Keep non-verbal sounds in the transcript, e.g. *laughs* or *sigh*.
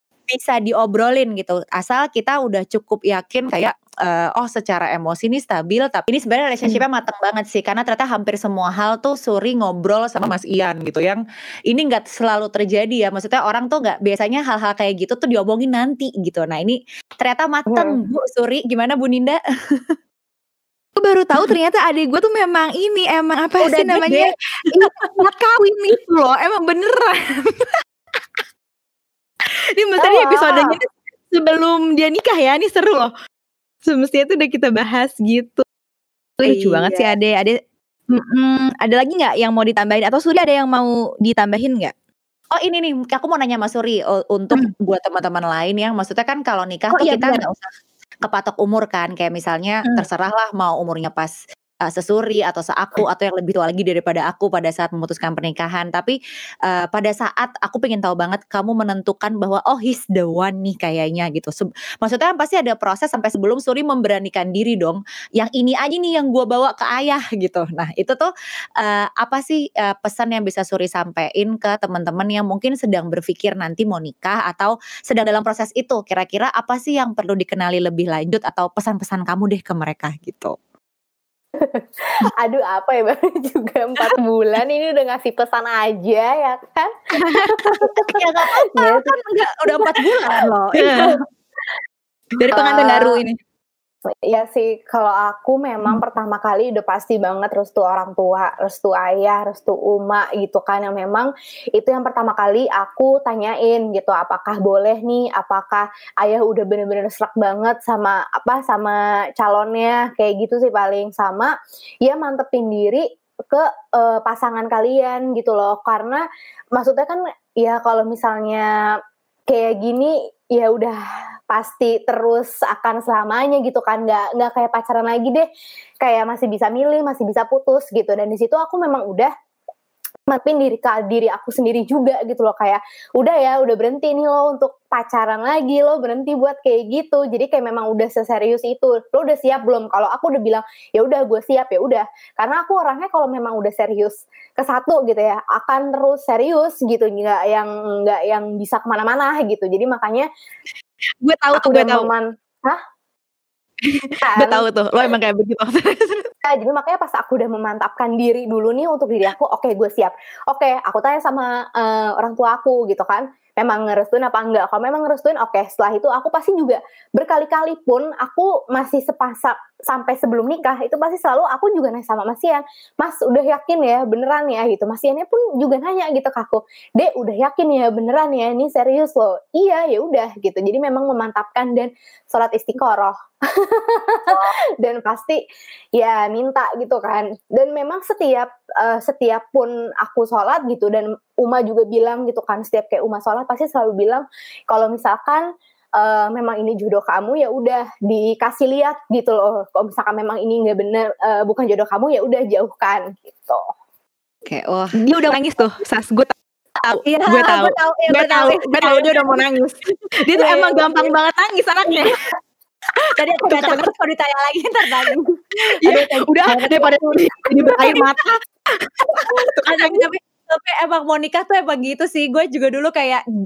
bisa diobrolin gitu. Asal kita udah cukup yakin kayak uh, oh secara emosi ini stabil tapi ini sebenarnya relationshipnya hmm. matang banget sih. Karena ternyata hampir semua hal tuh Suri ngobrol sama Mas Ian gitu yang ini nggak selalu terjadi ya. Maksudnya orang tuh nggak biasanya hal-hal kayak gitu tuh diomongin nanti gitu. Nah ini ternyata matang hmm. Bu Suri. Gimana Bu Ninda? Gue baru tahu ternyata adik gue tuh memang ini emang apa Udah sih namanya? ini kawin nih loh. Emang beneran *laughs* ini maksudnya oh, episode wow. ini sebelum dia nikah ya, ini seru loh. Semestinya tuh udah kita bahas gitu. Lucu iya. banget sih Ade. Ade mm, ada lagi nggak yang mau ditambahin atau Suri ada yang mau ditambahin nggak? Oh ini nih, aku mau nanya Mas Suri untuk hmm. buat teman-teman lain yang maksudnya kan kalau nikah oh, tuh iya, kita nggak usah kepatok umur kan, kayak misalnya hmm. terserahlah mau umurnya pas uh, sesuri atau seaku atau yang lebih tua lagi daripada aku pada saat memutuskan pernikahan. Tapi uh, pada saat aku pengen tahu banget kamu menentukan bahwa oh he's the one nih kayaknya gitu. Se maksudnya kan pasti ada proses sampai sebelum Suri memberanikan diri dong. Yang ini aja nih yang gue bawa ke ayah gitu. Nah itu tuh uh, apa sih uh, pesan yang bisa Suri sampaikan ke teman-teman yang mungkin sedang berpikir nanti mau nikah atau sedang dalam proses itu. Kira-kira apa sih yang perlu dikenali lebih lanjut atau pesan-pesan kamu deh ke mereka gitu? *laughs* Aduh apa ya baru *laughs* juga empat bulan ini udah ngasih pesan aja ya kan? *laughs* ya gak apa-apa kan udah empat bulan loh. Iya. Dari pengantin uh, baru ini. Ya sih, kalau aku memang hmm. pertama kali udah pasti banget restu orang tua, restu ayah, restu uma gitu kan yang memang itu yang pertama kali aku tanyain gitu, apakah boleh nih, apakah ayah udah bener-bener serak banget sama apa sama calonnya? Kayak gitu sih paling sama ya mantepin diri ke uh, pasangan kalian gitu loh. Karena maksudnya kan ya kalau misalnya kayak gini ya udah pasti terus akan selamanya gitu kan. Nggak nggak kayak pacaran lagi deh. Kayak masih bisa milih masih bisa putus gitu. Dan di situ aku memang udah maafin diri diri aku sendiri juga gitu loh kayak udah ya udah berhenti nih lo untuk pacaran lagi lo berhenti buat kayak gitu. Jadi kayak memang udah seserius itu. Lo udah siap belum? Kalau aku udah bilang ya udah gue siap ya udah. Karena aku orangnya kalau memang udah serius ke satu gitu ya akan terus serius gitu nggak yang nggak yang bisa ke mana-mana gitu. Jadi makanya gue tahu tuh gue tahu. hah? Gue tahu tuh lo emang kayak begitu. *laughs* Nah, jadi makanya pas aku udah memantapkan diri dulu nih untuk diri aku oke okay, gue siap. Oke okay, aku tanya sama uh, orang tua aku gitu kan memang ngerestuin apa enggak? Kalau memang ngerestuin oke okay. setelah itu aku pasti juga berkali-kali pun aku masih sepasa sampai sebelum nikah itu pasti selalu aku juga nanya sama Mas Ian Mas udah yakin ya beneran ya? Gitu. Mas Iannya pun juga nanya gitu ke aku Dek udah yakin ya beneran ya? Ini serius loh? Iya ya udah gitu. Jadi memang memantapkan dan sholat istiqoroh. *laughs* Dan pasti ya minta gitu kan. Dan memang setiap uh, setiap pun aku sholat gitu dan Uma juga bilang gitu kan setiap kayak Uma sholat pasti selalu bilang kalau misalkan uh, memang ini jodoh kamu ya udah dikasih lihat gitu loh. Kalau misalkan memang ini nggak bener uh, bukan jodoh kamu ya udah jauhkan gitu. Oke wah dia udah nangis tuh sas. Gue tahu iya, gue tahu. gue tahu ya, gue tahu gue tahu dia udah mau nangis. *laughs* Dia tuh iya, emang iya, gampang banget nangis anaknya. *laughs* Tadi aku baca terus kalau ditanya lagi ntar nangis. Ya, udah daripada ini berair mata. tapi, tapi emang Monica tuh emang gitu sih. Gue juga dulu kayak